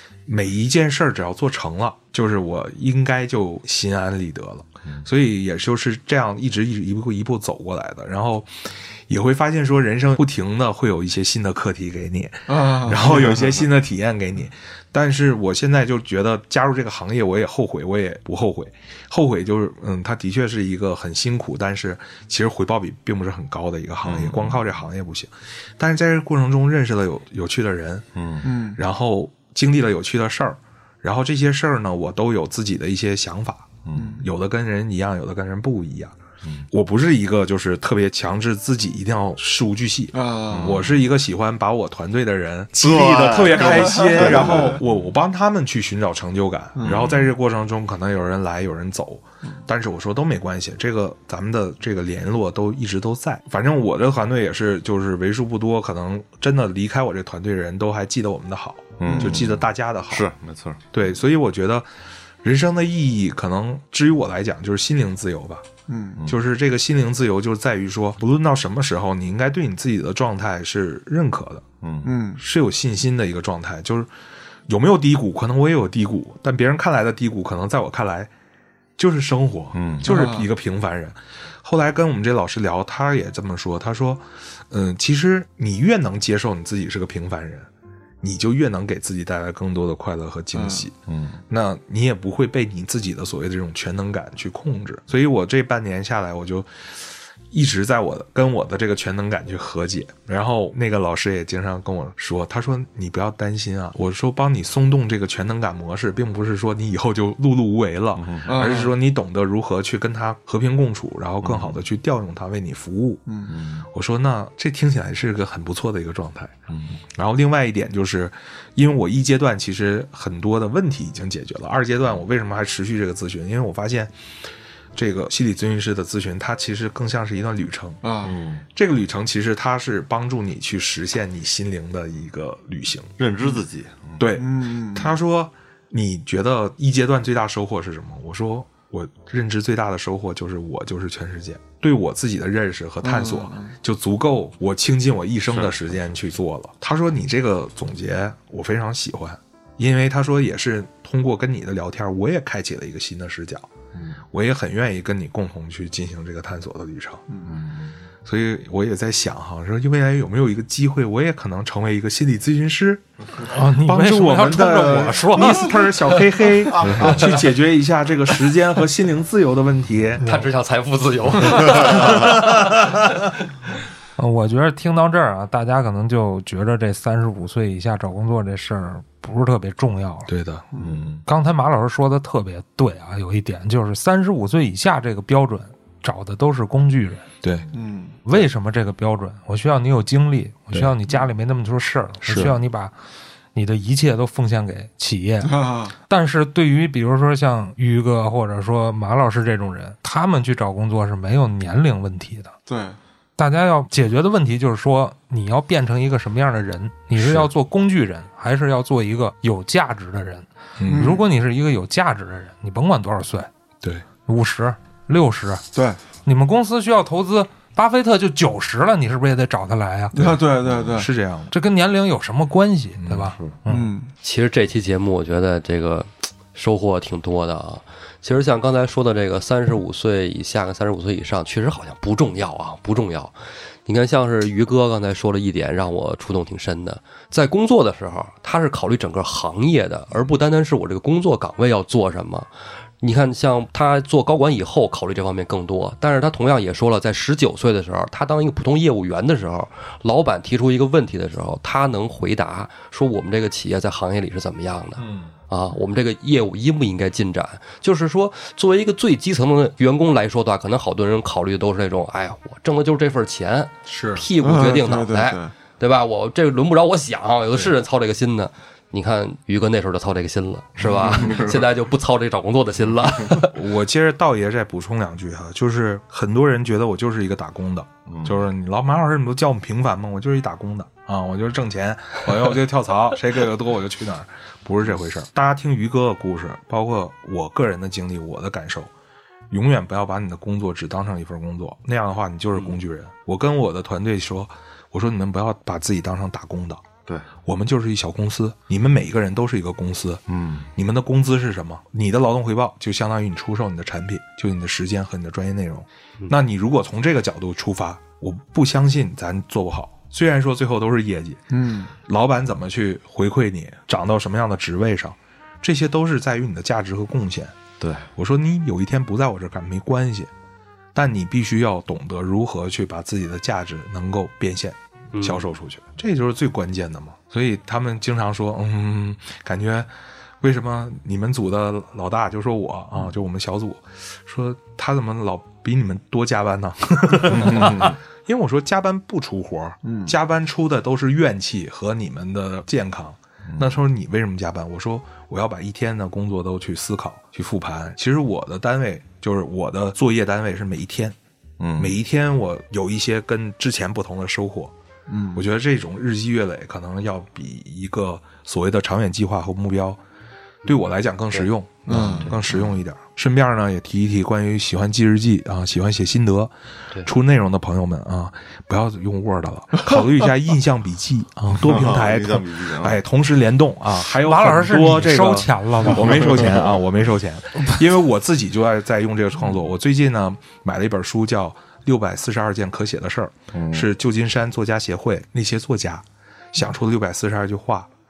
每一件事儿只要做成了，就是我应该就心安理得了。所以也就是这样一直一一步一步走过来的，然后也会发现说，人生不停的会有一些新的课题给你，啊，然后有一些新的体验给你。但是我现在就觉得加入这个行业，我也后悔，我也不后悔。后悔就是，嗯，它的确是一个很辛苦，但是其实回报比并不是很高的一个行业，光靠这行业不行。但是在这过程中认识了有有趣的人，嗯嗯然后经历了有趣的事儿，然后这些事儿呢，我都有自己的一些想法，嗯，有的跟人一样，有的跟人不一样。我不是一个就是特别强制自己一定要事无巨细嗯啊，我是一个喜欢把我团队的人激励的特别开心，然后我我帮他们去寻找成就感，嗯然后在这个过程中可能有人来有人走，但是我说都没关系，这个咱们的这个联络都一直都在，反正我的团队也是就是为数不多，可能真的离开我这团队的人都还记得我们的好，嗯就记得大家的好，是没错儿，对，所以我觉得人生的意义可能至于我来讲就是心灵自由吧，嗯就是这个心灵自由，就在于说，不论到什么时候，你应该对你自己的状态是认可的，嗯嗯是有信心的一个状态。就是有没有低谷，可能我也有低谷，但别人看来的低谷，可能在我看来就是生活，嗯就是一个平凡人。后来跟我们这老师聊，他也这么说，他说，嗯，其实你越能接受你自己是个平凡人，你就越能给自己带来更多的快乐和惊喜。嗯那你也不会被你自己的所谓的这种全能感去控制。所以我这半年下来，我就一直在我的跟我的这个全能感去和解。然后那个老师也经常跟我说，他说你不要担心啊，我说帮你松动这个全能感模式，并不是说你以后就碌碌无为了，而是说你懂得如何去跟他和平共处，然后更好的去调用他为你服务。嗯嗯我说那这听起来是个很不错的一个状态。嗯然后另外一点就是，因为我一阶段其实很多的问题已经解决了，二阶段我为什么还持续这个咨询？因为我发现这个心理咨询师的咨询，它其实更像是一段旅程。啊，嗯，这个旅程其实它是帮助你去实现你心灵的一个旅行。认知自己，对，嗯他说你觉得一阶段最大收获是什么？我说我认知最大的收获就是我就是全世界，对我自己的认识和探索就足够我倾尽我一生的时间去做了。他说你这个总结我非常喜欢，因为他说也是通过跟你的聊天，我也开启了一个新的视角，我也很愿意跟你共同去进行这个探索的旅程。嗯所以我也在想哈，说未来有没有一个机会，我也可能成为一个心理咨询师，哦，你帮为什助么我要们冲着的我说？ Mr 小黑 黑去解决一下这个时间和心灵自由的问题。他只想财富自由。呃我觉得听到这儿啊，大家可能就觉着这三十五岁以下找工作这事儿不是特别重要了。对的，嗯刚才马老师说的特别对啊，有一点就是三十五岁以下这个标准找的都是工具人。对，嗯为什么这个标准？我需要你有精力，我对需要你家里没那么多事儿，我是需要你把你的一切都奉献给企业。啊，但是对于比如说像于哥或者说马老师这种人，他们去找工作是没有年龄问题的。对，大家要解决的问题就是说，你要变成一个什么样的人？你是要做工具人，还是要做一个有价值的人？嗯如果你是一个有价值的人，你甭管多少岁，对，五十、六十，对，你们公司需要投资，巴菲特就九十了，你是不是也得找他来啊？啊，对对对，是这样的。这跟年龄有什么关系，嗯对吧？嗯，其实这期节目，我觉得这个收获挺多的啊。其实像刚才说的这个三十五岁以下跟三十五岁以上，确实好像不重要啊，不重要。你看，像是于哥刚才说了一点，让我触动挺深的。在工作的时候，他是考虑整个行业的，而不单单是我这个工作岗位要做什么。你看，像他做高管以后，考虑这方面更多。但是他同样也说了，在十九岁的时候，他当一个普通业务员的时候，老板提出一个问题的时候，他能回答说我们这个企业在行业里是怎么样的。嗯，啊，我们这个业务应不应该进展？就是说，作为一个最基层的员工来说的话，可能好多人考虑的都是那种，哎呀，我挣的就是这份钱，是屁股决定脑嗯对对袋，对对吧？我这轮不着我想，有的是人操这个心呢。你看于哥那时候就操这个心了，是吧？ 现在就不操这找工作的心了。我接着道爷再补充两句哈、就是很多人觉得我就是一个打工的，就是你老马老师，你不叫我们平凡吗？我就是一打工的啊，我就是挣钱，我要我就跳槽，谁给的多我就去哪儿，不是这回事儿。大家听于哥的故事，包括我个人的经历，我的感受，永远不要把你的工作只当成一份工作，那样的话你就是工具人。我跟我的团队说，我说你们不要把自己当成打工的，对，我们就是一小公司，你们每一个人都是一个公司，嗯，你们的工资是什么？你的劳动回报就相当于你出售你的产品，就你的时间和你的专业内容。那你如果从这个角度出发，我不相信咱做不好。虽然说最后都是业绩，嗯，老板怎么去回馈你，涨到什么样的职位上，这些都是在于你的价值和贡献。对，我说你有一天不在我这儿干没关系，但你必须要懂得如何去把自己的价值能够变现、销售出去，这就是最关键的嘛。所以他们经常说，嗯，感觉为什么你们组的老大就说我啊，就我们小组说他怎么老比你们多加班呢？ 因为我说加班不出活儿，加班出的都是怨气和你们的健康。那时候你为什么加班？我说我要把一天的工作都去思考、去复盘。其实我的单位就是我的作业单位是每一天，嗯每一天我有一些跟之前不同的收获。嗯，我觉得这种日积月累，可能要比一个所谓的长远计划和目标，对我来讲更实用，嗯，更实用一点。顺便呢，也提一提关于喜欢记日记啊，喜欢写心得对、出内容的朋友们啊，不要用 Word 了，考虑一下印象笔记 啊，多平台，印象笔记啊哎，同时联动啊，还有马老师是很多这你个收钱了吧？我没收钱啊，我没收钱，因为我自己就爱在用这个创作。我最近呢买了一本书，叫《六百四十二件可写的事儿》，是旧金山作家协会那些作家想出的六百四十二句话。